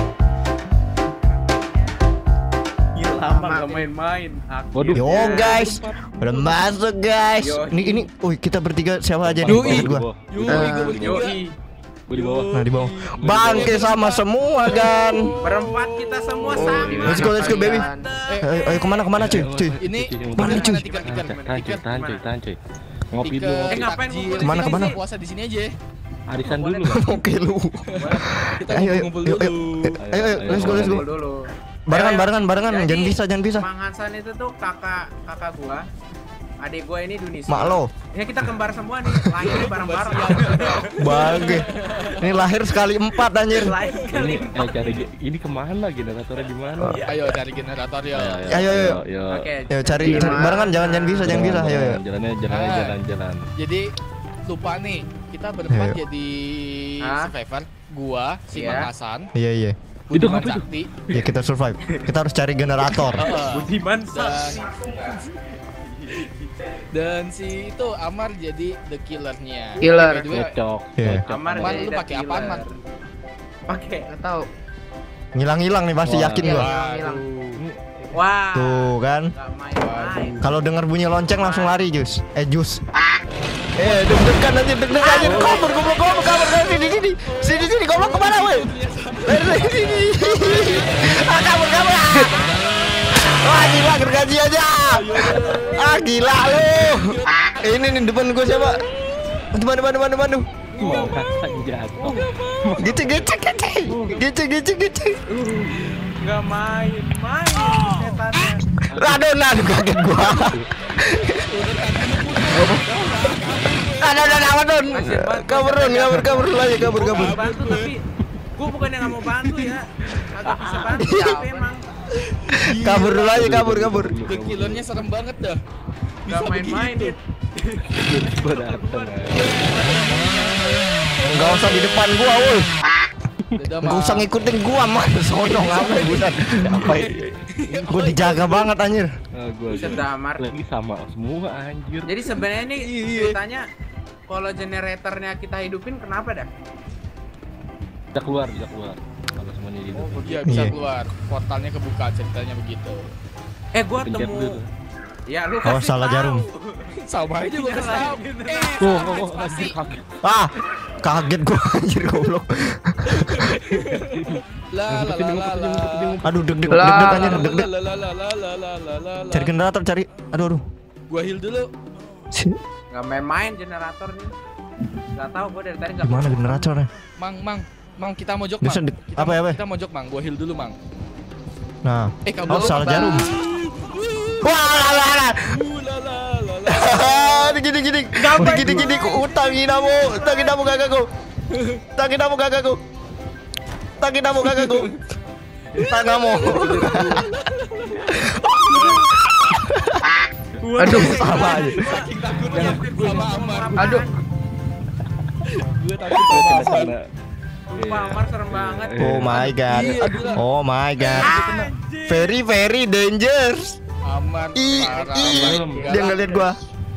Gila lama gak main-main. Waduh. Yo guys, udah masuk guys. Yo. Ini ini, wih kita bertiga siapa aja nih? Yoi. Gua. Yoi. Gue di bawah. Nah di bawah. Bangke sama semua kan. Berempat kita semua sama. Let's go, let's go baby. Eh, Ayo, ayo ke mana ke mana cuy? Cuy. Ini Mana, cuy? Tahan cuy, tahan cuy, tahan cuy. Ngopi dulu, Eh, ngapain ngumpul? Ke mana, ke mana? puasa di sini aja. Arisan dulu lah. Oke lu. Kita Ayo, ayo, ngumpul ayo, dulu. ayo, ayo, let's go, let's go. Barengan, barengan, barengan. Jangan bisa, jangan bisa. Mang Hasan itu tuh kakak kakak gua. Adik gua ini Dunis. Mak lo. Ya kita kembar semua nih, lahir bareng-bareng. Bage. Ini lahir sekali empat anjir. Lahir Ini kali. eh cari ini ke mana generatornya di mana? Ayo cari generator ya. Ayo, ayo. Yo. Oke. Ayo cari, cari barengan jangan jangan bisa, jangan bisa. Ayo, ayo. Jalannya jalannya Ah. jalan-jalan. Jadi lupa nih, kita berempat Ayo. jadi survivor. Gua, si Iya. Mang Hasan, Iya, iya. Itu apa itu? Sakti. Ya kita survive. Kita harus cari generator. Budiman Sakti. Dan si itu Amar jadi the killernya. Killer. Cocok. Cocok. Amar jadi lu pakai apaan, Man? killer. Pakai. Nggak tahu. Ngilang-ngilang nih pasti Wah. yakin gua. Hilang. Wah. Tuh kan. Kalau dengar bunyi lonceng langsung lari, Jus. Eh, Jus. Eh, deg-degan nanti deg-degan aja. Kabur, goblok, goblok, kabur. Eh, Sini, sini. Sini, sini. Goblok ke mana, woi? Eh, sini. Ah, kabur, kabur. Ah. Wah, gila gergaji aja. Ah, gila lu. Ini nih depan gua siapa? Depan, depan, depan, depan. Mau Hasan jatuh. Gece, gece, gece. Gece, gece, gece. Gak main-main setannya. Aduh, aduh, kaget gua. Aduh, aduh, aduh, aduh. Kabur, kabur, kabur aja, kabur, kabur. Gua bantu tapi gua bukannya nggak mau bantu ya. Agak bisa bantu Iya. tapi emang Kabur dulu aja, kabur, kabur. The killernya serem banget dah. gak main-main. Datang. Enggak usah di depan gua, woi. Enggak usah ngikutin gua, mah. Sono ngapain buset. Apa ya? Gua dijaga banget anjir. Ah, gua Buset dah, Amar. lagi sama semua anjir. Jadi sebenarnya nih Iya. ceritanya kalau generatornya kita hidupin kenapa dah? Bisa keluar, bisa keluar kan oh, iya. bisa yeah. keluar. Portalnya kebuka ceritanya begitu. Eh gua Pencet temu dulu. ya lu kasih oh, salah tahu. jarum sama aja gua iya. kesal iya. eh oh, oh, oh, anjir, kaget. ah kaget gua anjir goblok. La la la la aduh deg deg deg deg anjir deg deg cari generator cari. Aduh aduh. Gua heal dulu. Nggak main-main generator nih nggak tahu gua dari tadi nggak gimana generatornya? Mang mang. Mang kita mojok, Mang. Kita, apa ya, Kita mojok, Mang. Gua heal dulu, Mang. Nah. Eh, kabur. Oh, salah jarum. Wah, Hahaha Gini gini. Gini gini gini. Utang ini kamu. Utang ini gak aku. Utang ini gak aku. Utang ini gak aku. Utang namu. Aduh, apa aja. Aduh. Gue takut sama Aduh. Serem banget. oh my god Iya, oh my god very very dangerous Amar i i dia ngeliat gua